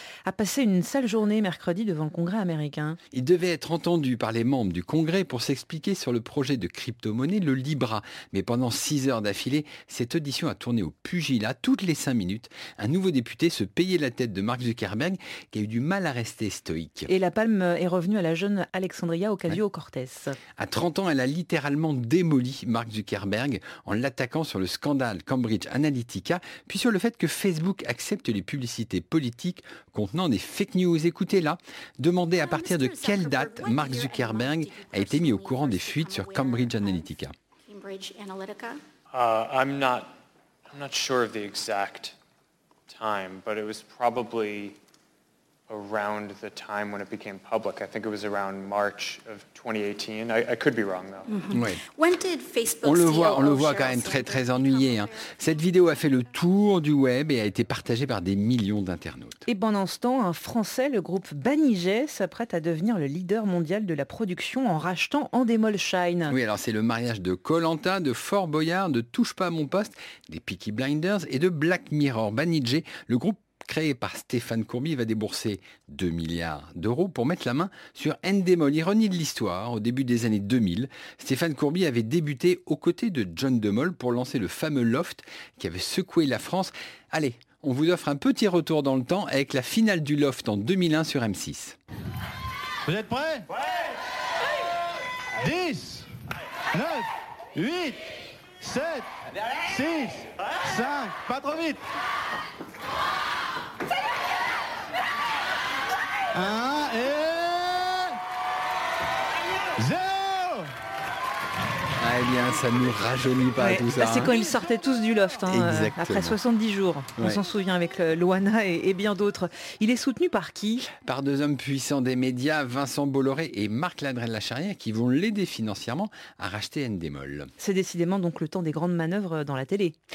a passé une sale journée mercredi devant le Congrès américain. Il devait être entendu par les membres du Congrès pour s'expliquer sur le projet de crypto-monnaie, le Libra. Mais pendant six heures d'affilée, cette audition a tourné au pugilat toutes les cinq minutes. Un nouveau député se payait la tête de Mark Zuckerberg qui a eu du mal à rester stoïque. Et la palme est revenue à la jeune Alexandria Ocasio-Cortez. À 30 ans, elle a littéralement démoli Mark Zuckerberg en l'attaquant sur le scandale Cambridge Analytica, puis sur le fait que Facebook accepte les publicités politiques contenant des fake news. Écoutez-là, demandez à partir de quelle date Mark Zuckerberg a été mis au courant des fuites sur Cambridge Analytica? Cambridge Analytica. Uh, I'm not, I'm not sure of the exact time, but it was probably around the time when it became public. I think it was around March of 2018. I, I could be wrong though. Ouais. When did Facebook On le voit, on le voit quand même très très ennuyé. hein. Cette vidéo a fait le tour du web et a été partagée par des millions d'internautes. Et pendant ce temps, un Français, le groupe Banijay, s'apprête à devenir le leader mondial de la production en rachetant Endemol Shine. Oui, alors c'est le mariage de Colanta, de Fort Boyard, de Touche pas à mon poste, des Peaky Blinders et de Black Mirror. Banijay, le groupe créé par Stéphane Courby, va débourser 2 milliards d'euros pour mettre la main sur Endemol. Ironie de l'histoire, au début des années 2000, Stéphane Courby avait débuté aux côtés de John DeMol pour lancer le fameux Loft qui avait secoué la France. Allez, on vous offre un petit retour dans le temps avec la finale du Loft en 2001 sur M6. Vous êtes prêts? Ouais 10, 9, 8, 7, 6, 5, pas trop vite 1 et 0 Ah, eh bien, ça nous rajeunit pas Ouais, tout là, ça. c'est hein. quand ils sortaient tous du loft, hein, euh, après 70 jours. On s'en souvient avec le- Loana et, et bien d'autres. Il est soutenu par qui? Par deux hommes puissants des médias, Vincent Bolloré et Marc Ladrel-Lacharrière, qui vont l'aider financièrement à racheter Endemol. C'est décidément donc le temps des grandes manœuvres dans la télé.